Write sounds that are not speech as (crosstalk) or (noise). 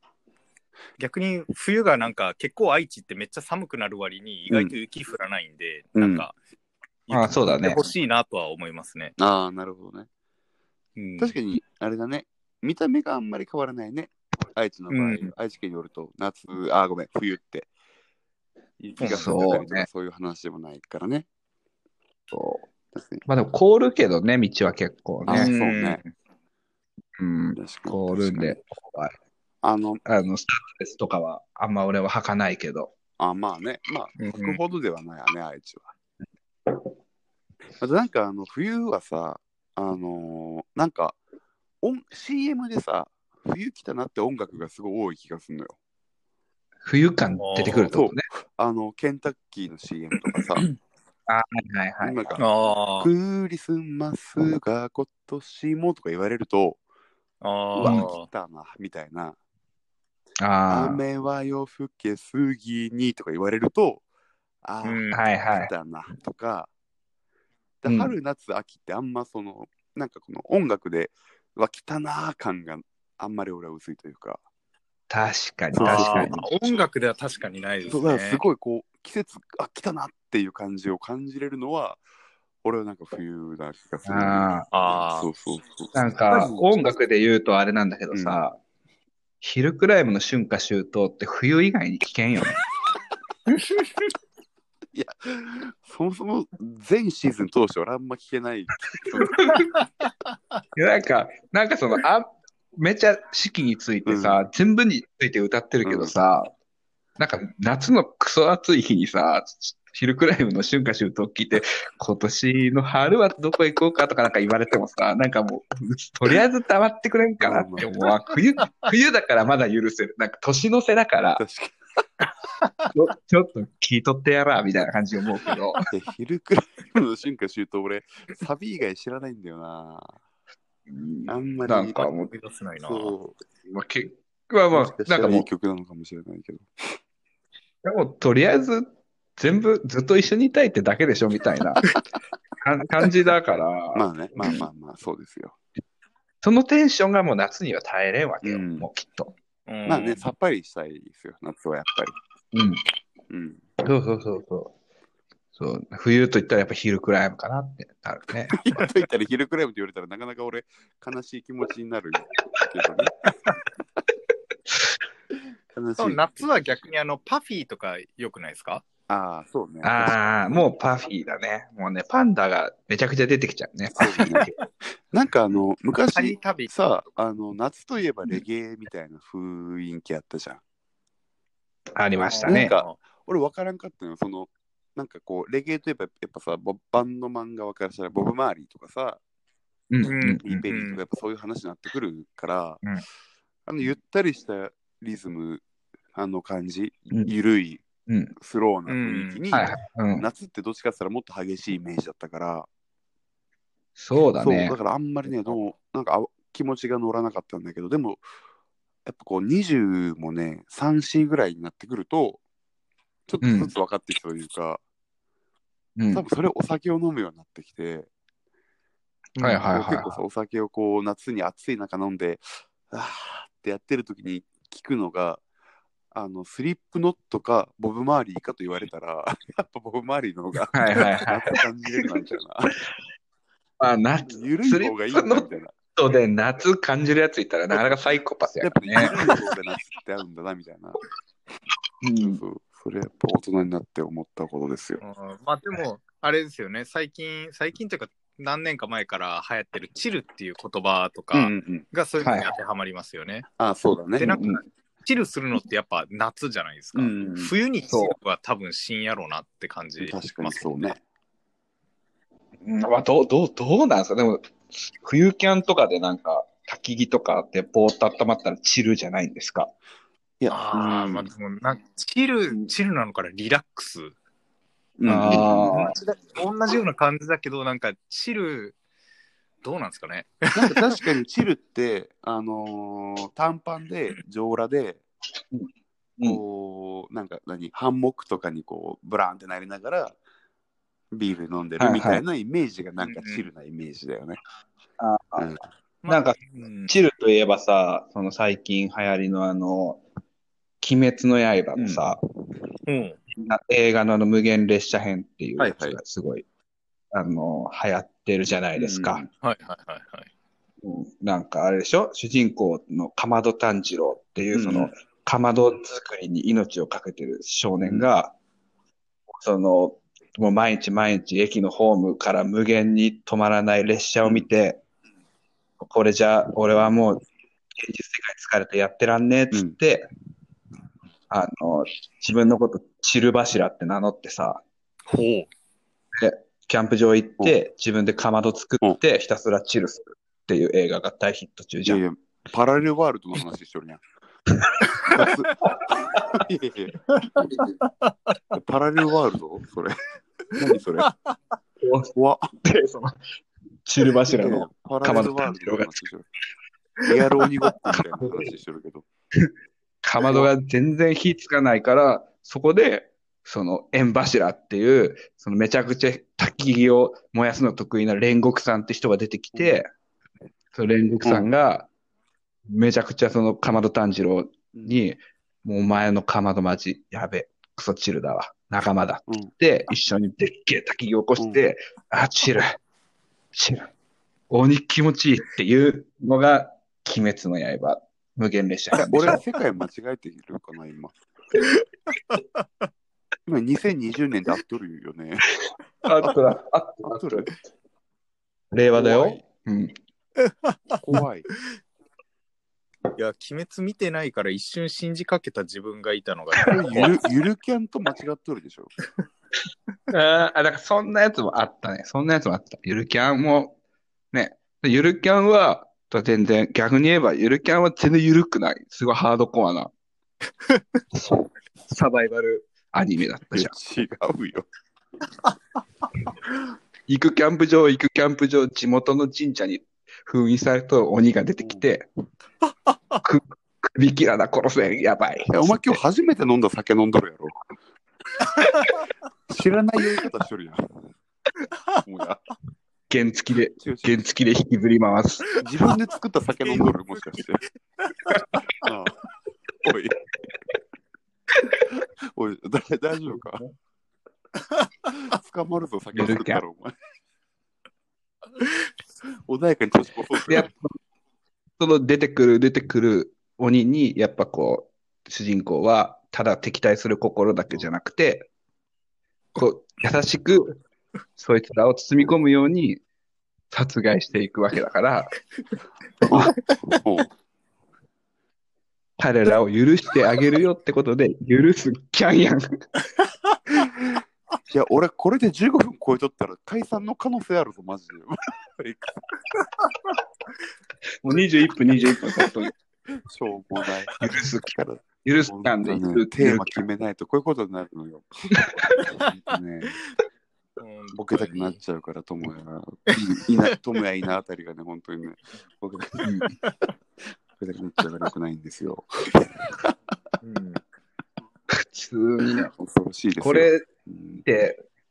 逆に冬がなんか結構愛知ってめっちゃ寒くなる割に意外と雪降らないんで、うなんんか、うんあそうだね欲しいなとは思いますね。ああ、なるほどね。うん、確かに、あれだね。見た目があんまり変わらないね。愛知の場合、うん愛知県によると、夏、あーごめん、冬って。雪が降ってたりとそうねか、そういう話でもないからね。確かに。まあでも凍るけどね、道は結構あね。そうねうん、確かに。凍るん確かに。で怖い。あの、あの、スタッドレスとかはあんま俺は履かないけど。あ、まあね。まあ、うん行くほどではないわね、愛知は。あと、なんか、あの、冬はさ、あのーなんか、音 CM でさ、冬来たなって音楽がすごい多い気がするのよ。冬感出てくるってことね。あの、ケンタッキーの CM とかさ、あはいはいは今い。が、あークリスマスが今年もとか言われると、うあわ、ー来たな、みたいな。あ雨は夜更けすぎにとか言われると、あうー、んあ、はいは来い。たな、とか。でうん春、夏、秋ってあんまその、なんかこの音楽で、うわ、来たな感があんまり俺は薄いというか。確かにそう確そうかに。あー音楽では確かにないですそうだからすね。ごいこう、季節、あ、来たなっていう感じを感じれるのは、俺はなんか冬な気がする。ああーそうそうそう。なんか音楽で言うとあれなんだけどさ、ヒルクライムの春夏秋冬って冬以外に危険よね。いや、そもそも全シーズン通して俺あんま聞けない。いやなんか、なんかその、あ、めちゃ四季についてさ、全部について歌ってるけどさ、なんか夏のクソ暑い日にさ、ヒルクライムの春夏秋冬聞いて、今年の春はどこ行こうかとかなんか言われてもさ、なんかもう、とりあえず黙ってくれんかなって思うわ。冬、冬だからまだ許せる。なんか年の瀬だ (laughs) から、確かちょちょっと聞いとってやら、みたいな感じ思うけど。に。で (laughs) 昼くらいの春夏秋冬俺、サビ以外知らないんだよな。あんまり。なんかもう思い出せないな。そまあ、結局はう。まもしあか、しなたんからいも、いう曲なのかもしれないけど。でもとりあえず全部ずっと一緒にいたいってだけでしょみたい (laughs) なかん感じだから、まあね、まあまあまあ、そうですよ。そのテンションがもう夏には耐えれんわけよ、うんもうきっと。うんまあね、さっぱりしたいですよ、夏はやっぱり。うん。うん。そうそうそうそう。そう冬といったらやっぱヒルクライムかなってなる (laughs) ね。いや、といったら昼くらいもって言われたら、なかなか俺、悲しい気持ちになるけ (laughs) どね。悲しそうい。夏は逆にあの、パフィーとか良くないですかああ、そうね。ああ、もうパフィーだね。もうね、パンダがめちゃくちゃ出てきちゃうね。パフィー。なんかあの、パリ昔旅。さ、あの、夏といえばレゲエみたいな雰囲気あったじゃん。ありましたなんね。か、俺分からんかったのよ。その、なんかこう、レゲエといえば、やっぱさ、ボバンドマンが分からしたら、ボブ・マーリーとかさ、うんううんんイーペリーとか、やっぱそういう話になってくるから、うんあの、ゆったりしたリズム、あの感じ、うんゆるい、うんスローな雰囲気に、うん。はいはい。うん。夏ってどっちかって言ったらもっと激しいイメージだったから、そうだねそうだ。からあんまりねどうなんかあ気持ちが乗らなかったんだけどでもやっぱこう20もね 3C ぐらいになってくるとちょっとずつ分かってきたというか、うん。多はい分それお酒を飲むようになってきて、はいはい結構さお酒をこう夏に暑い中飲んであーってやってる時に聞くのがあのスリップノットかボブ・マーリーかと言われたらやっぱボブ・マーリーの方がはいはいはい。夏感じれるなみたい (laughs) なまあ、夏緩い方がいいなみたちいなょっとで夏感じるやついたらなかなかサイコパスややっかぱらね。ね、そうだなってあるんだな、みたいな。うん、そう、それやっぱ大人になって思ったことですよ。うんまあでも、あれですよね、最近、最近というか、何年か前から流行ってるチルっていう言葉とかうん。がそういうのに当てはまりますよね。あ、そうだね。で、なんかうん、チルするのってやっぱ夏じゃないですか。うん冬にチルは多分死んやろうなって感じ確かまにすよそうね。。うんまあ、どう、どう、どうなんですかでも、冬キャンとかでなんか、焚き木とかでぼーっと温まったら散るじゃないんですか。いや、ああ、うんまあでもなんか、チル、チルなのからリラックス。うんあ同じだ同じような感じだけど、なんか、チル、どうなんですかね。なんか確かにチルって、あのー短パンで、上裸で、うん、こう、なんか何、ハンモックとかにこう、ブラーンってなりながら、ビール飲んでるみたいなイメージがなんかチルなイメージだよね。ああうんまあなんか、うん散るといえばさ、その最近流行りのあの、鬼滅の刃のさ、うんな映画のあの無限列車編っていうやつはいがすごい、あの、流行ってるじゃないですか。うんはいはいはいはい。うんなんかあれでしょ主人公のかまど炭治郎っていう、うんその、かまど作りに命を懸けてる少年が、その、もう毎日毎日駅のホームから無限に止まらない列車を見て、これじゃ、俺はもう、現実世界疲れてやってらんねえっつって、あの、自分のこと、チル柱って名乗ってさ、ほう。キャンプ場行って、自分でかまど作って、ひたすらチルするっていう映画が大ヒット中いじゃやんい。や、パラレルワールドの話しとるやん。 (laughs) いやいやパラレルワールドそれ。何それ怖っ。で、その、チル柱いやいやの。パラレルワールドの話しとる。リアル鬼ごっこみたいな話しとるけど。かまどが全然火つかないから、そこで、その、縁柱っていう、そのめちゃくちゃ焚き火を燃やすの得意な煉獄さんって人が出てきて、その煉獄さんが、めちゃくちゃそのかまど炭治郎に、もうお前のかまど町、やべ、クソチルだわ、仲間だうん、って、一緒にでっけえ焚き火を起こして、あ、チル、チル、鬼気持ちいいっていうのが、鬼滅の刃、 (laughs) 無限列車え。俺、世界間違えているかな、今。今2020年で合っとるよね。あっとだ、あっとだ、あっとだ。令和だよ。うん。怖い。いや、鬼滅見てないから一瞬信じかけた自分がいたのが。 (laughs) ゆるゆるキャンと間違っとるでしょ。ああ、だからそんなやつもあったね。そんなやつもあった。ゆるキャンも、ね。ゆるキャンは、全然、逆に言えば、ゆるキャンは全然ゆるくない。すごいハードコアなサバイバルアニメだったいじやゃん。違うよ。行くキャンプ場、行くキャンプ場、地元の神社に封印された鬼が出てきて、く、首切らな殺せ、やばい。いやお前今日初めて飲んだ酒飲んど (laughs) るやろ。知らない酔い方しとるやん。もうや原付きで、違う違う原付きで引きずり回す。自分で作った酒飲んど (laughs) るもしかして。なあお (laughs) い。おい、だ大丈夫か捕まるぞ、酒飲んだらお前。穏やかに年越そうでやっぱその出てくる、出てくる鬼に、やっぱこう、主人公は、ただ敵対する心だけじゃなくて、こう、優しく、そいつらを包み込むように、殺害していくわけだから、もう彼らを許してあげるよってことで、許すキャンやん。いや、俺、これで15分超えとったら解散の可能性あるぞ、マジで。もう21分、21分、本当に。しょ (laughs) うもない。許す、から許すキャンで許す。テーマ決めないとこういうことになるのよ。うんね、ボケたくなっちゃうから、ともやが。いな、ともやいなあたりがね、本当にね、ボケたくなっうんちゃうからよくないんですよ。うん (laughs) 普通にね。恐ろしいですよ。これっうん、て、